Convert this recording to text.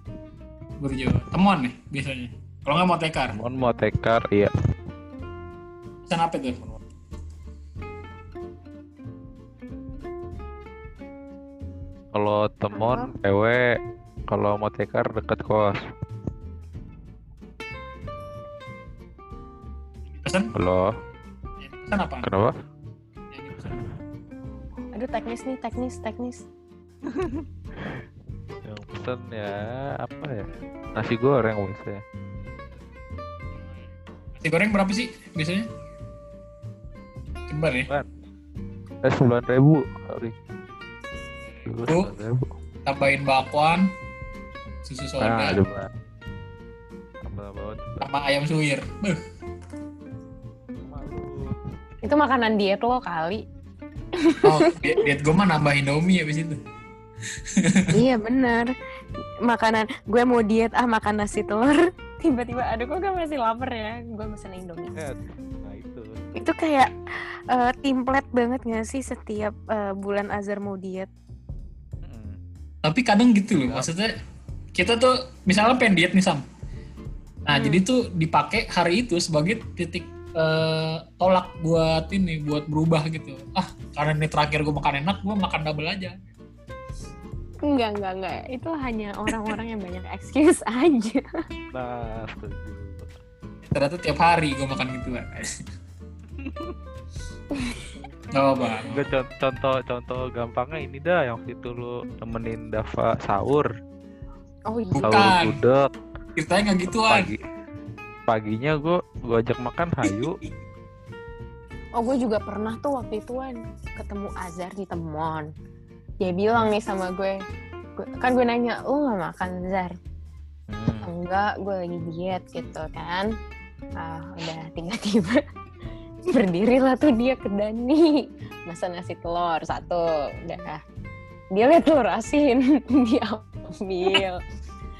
burjo temuan nih biasanya kalau nggak mau tekar Mon mau tekar ya. pesan apa tuh Kalau temon cewek, kalau mau tekar deket kos. pesan Kalau Yang pesan Ya, apa kenapa? Yang dipesan. aduh teknis nih teknis teknis Yang pesen ya apa ya? Nasi goreng biasanya. nasi goreng berapa sih biasanya Jember ya Eh sembilan ribu kali. Bu, ribu. tambahin bakwan susu Nah, soda ada Mbak. Tambah-tambah juga. sama ayam suwir Beuh, itu makanan diet lo kali oh, di- diet gue mah nambahin domi abis itu iya bener makanan gue mau diet ah makan nasi telur tiba-tiba aduh kok gue masih lapar ya gue pesen indomie Eh, Nah itu. itu kayak eh, template banget gak sih setiap eh, bulan Azhar mau diet Mm. tapi kadang gitu loh maksudnya kita tuh misalnya pengen diet nih sam nah Hmm. jadi tuh dipakai hari itu sebagai titik eh, tolak buat ini buat berubah gitu ah karena ini terakhir gue makan enak gue makan double aja Enggak, enggak, enggak. Itu hanya orang-orang yang banyak excuse aja. Nah, setuju. Ternyata tiap hari gue makan gitu, gituan. Gak apa-apa. Enggak con- contoh contoh gampangnya ini dah yang waktu itu lu nemenin Dava sahur, Oh iya. Bukan. sahur gudeg Ceritanya gitu, gak gituan. pagi. Paginya gua gua ajak makan hayu, Oh gue juga pernah tuh waktu ituan ketemu Azhar di Temon. Dia bilang nih sama gue, gue- kan gue nanya, lu nggak makan Zar? hmm, Enggak, gue lagi diet gitu kan. Ah, udah tiba-tiba berdirilah tuh dia ke Dani. Masa nasi telur satu, udah. ah. Dia liat telur asin, dia ambil.